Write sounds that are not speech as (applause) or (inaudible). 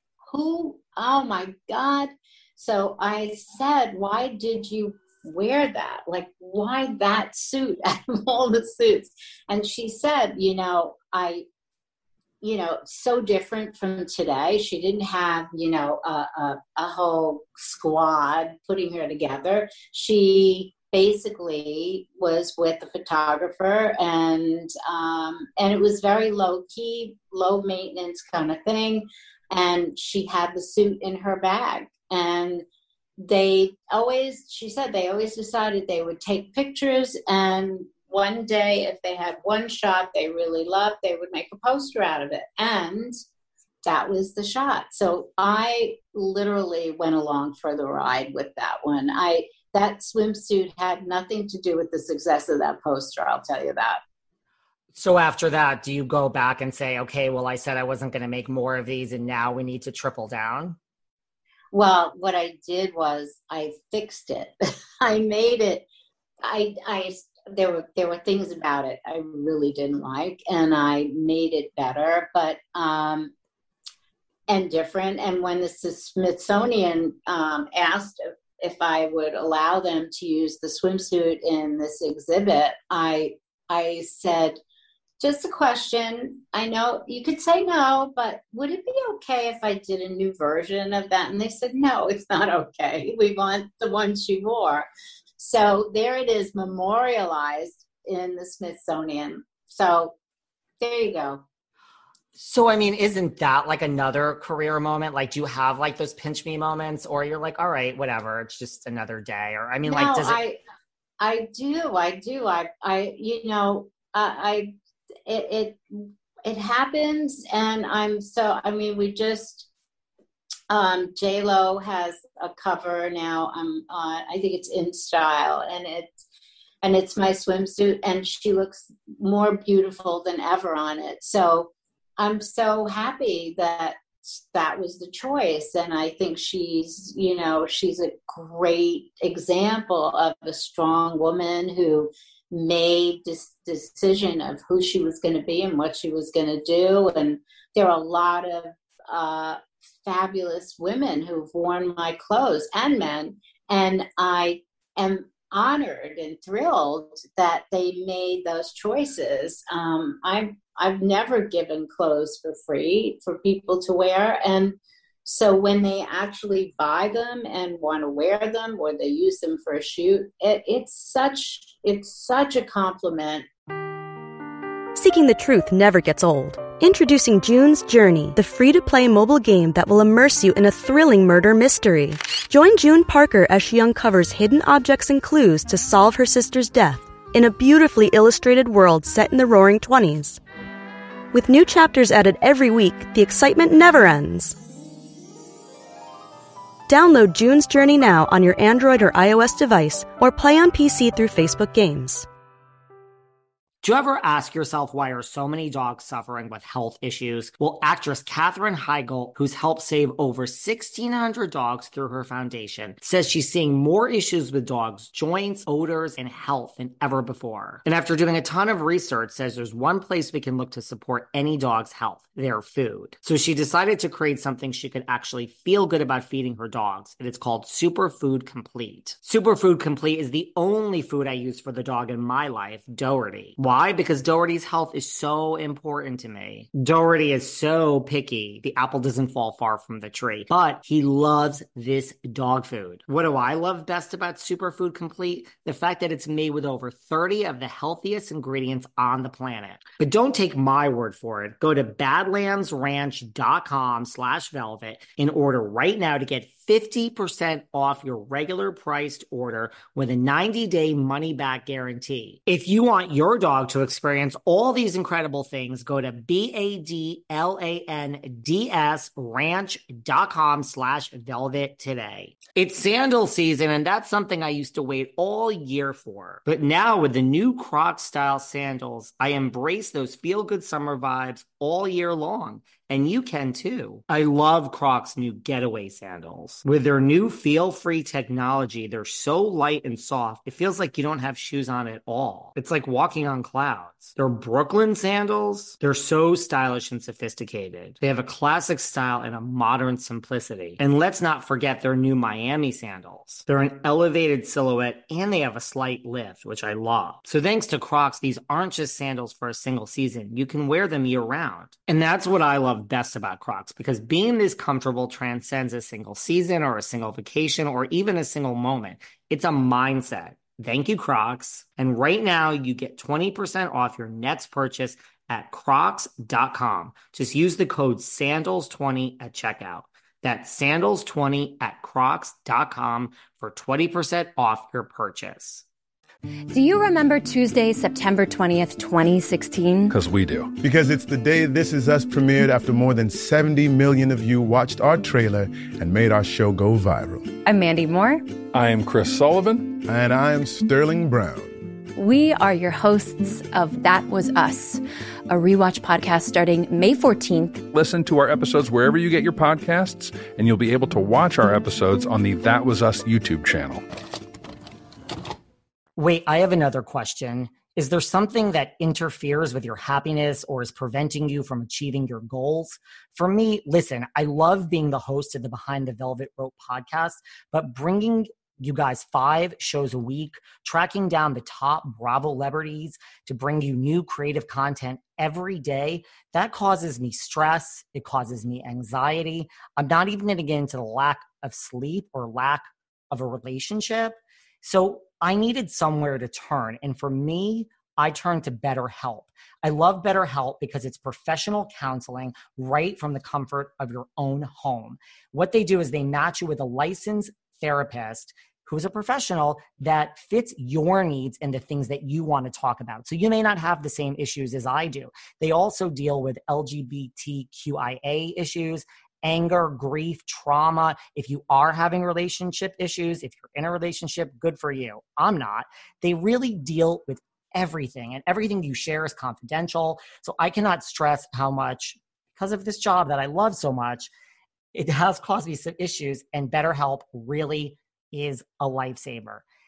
Who? Oh my God. So I said, why did you wear that? Like, why that suit (laughs) out of all the suits? And she said, you know, I you know, so different from today. She didn't have, you know, a, a, a whole squad putting her together. She basically was with a photographer and um, and it was very low key low maintenance kind of thing and she had the suit in her bag and they always she said they always decided they would take pictures and one day if they had one shot they really loved they would make a poster out of it and that was the shot so i literally went along for the ride with that one i that swimsuit had nothing to do with the success of that poster, I'll tell you that. So after that, do you go back and say, okay, well, I said I wasn't going to make more of these and now we need to triple down? Well, what I did was I fixed it. (laughs) I made it. I, I, there were there were things about it I really didn't like, and I made it better, but um, and different. And when the Smithsonian um, asked if I would allow them to use the swimsuit in this exhibit, I I said, just a question. I know you could say no, but would it be okay if I did a new version of that? And they said, no, it's not okay. We want the one she wore. So there it is, memorialized in the Smithsonian. So there you go. So, I mean, isn't that like another career moment? Like, do you have like those pinch me moments, or you're like, all right, whatever, it's just another day? Or, I mean, no, like, does it? I, I do, I do, I, I, you know, I, it, it, it happens, and I'm so. I mean, we just, um, J Lo has a cover now. I'm, uh, I think it's in style, and it's, and it's my swimsuit, and she looks more beautiful than ever on it. So I'm so happy that that was the choice and i think she's you know she's a great example of a strong woman who made this decision of who she was going to be and what she was going to do. And there are a lot of uh, fabulous women who've worn my clothes and men. And i am honored and thrilled that they made those choices. Um, I've I've never given clothes for free for people to wear, and so when they actually buy them and want to wear them or they use them for a shoot, it, it's such it's such a compliment. Seeking the truth never gets old. Introducing June's Journey, the free to play mobile game that will immerse you in a thrilling murder mystery. Join June Parker as she uncovers hidden objects and clues to solve her sister's death in a beautifully illustrated world set in the roaring 20s. With new chapters added every week, the excitement never ends. Download June's Journey now on your Android or iOS device or play on PC through Facebook Games. Do you ever ask yourself why are so many dogs suffering with health issues? Well, actress Katherine Heigl, who's helped save over 1,600 dogs through her foundation, says she's seeing more issues with dogs' joints, odors, and health than ever before. And after doing a ton of research, says there's one place we can look to support any dog's health, their food. So she decided to create something she could actually feel good about feeding her dogs, and it's called Superfood Complete. Superfood Complete is the only food I use for the dog in my life, Doherty. Why? Because Doherty's health is so important to me. Doherty is so picky. The apple doesn't fall far from the tree, but he loves this dog food. What do I love best about Superfood Complete? The fact that it's made with over 30 of the healthiest ingredients on the planet. But don't take my word for it. Go to badlandsranch.com slash velvet and order right now to get 50% off your regular priced order with a 90 day money back guarantee. If you want your dog to experience all these incredible things, go to B-A-D-L-A-N-D-S ranch.com slash velvet today. It's sandal season and that's something I used to wait all year for. But now with the new Croc style sandals, I embrace those feel good summer vibes all year long and you can too. I love Crocs' new getaway sandals. With their new feel free technology, they're so light and soft, it feels like you don't have shoes on at all. It's like walking on clouds. They're Brooklyn sandals. They're so stylish and sophisticated. They have a classic style and a modern simplicity. And let's not forget their new Miami sandals. They're an elevated silhouette and they have a slight lift, which I love. So thanks to Crocs, these aren't just sandals for a single season. You can wear them year round. And that's what I love best about Crocs because being this comfortable transcends a single season or a single vacation or even a single moment. It's a mindset. Thank you, Crocs. And right now, you get 20% off your next purchase at crocs.com. Just use the code SANDALS20 at checkout. That's sandals20 at crocs.com for 20% off your purchase. Do you remember Tuesday, September 20th, 2016? Because we do. Because it's the day This Is Us premiered after more than 70 million of you watched our trailer and made our show go viral. I'm Mandy Moore. I am Chris Sullivan. And I am Sterling Brown. We are your hosts of That Was Us, a rewatch podcast starting May 14th. Listen to our episodes wherever you get your podcasts, and you'll be able to watch our episodes on the That Was Us YouTube channel. Wait, I have another question. Is there something that interferes with your happiness or is preventing you from achieving your goals? For me, listen, I love being the host of the Behind the Velvet Rope podcast, but bringing you guys five shows a week, tracking down the top Bravo celebrities to bring you new creative content every day. That causes me stress. It causes me anxiety. I'm not even going to get into the lack of sleep or lack of a relationship. So I needed somewhere to turn. And for me, I turned to BetterHelp. I love BetterHelp because it's professional counseling right from the comfort of your own home. What they do is they match you with a licensed therapist who's a professional that fits your needs and the things that you want to talk about. So you may not have the same issues as I do. They also deal with LGBTQIA issues, anger, grief, trauma. If you are having relationship issues, if you're in a relationship, good for you. I'm not. They really deal with everything, and everything you share is confidential. So I cannot stress how much, because of this job that I love so much, it has caused me some issues, and BetterHelp really is a lifesaver.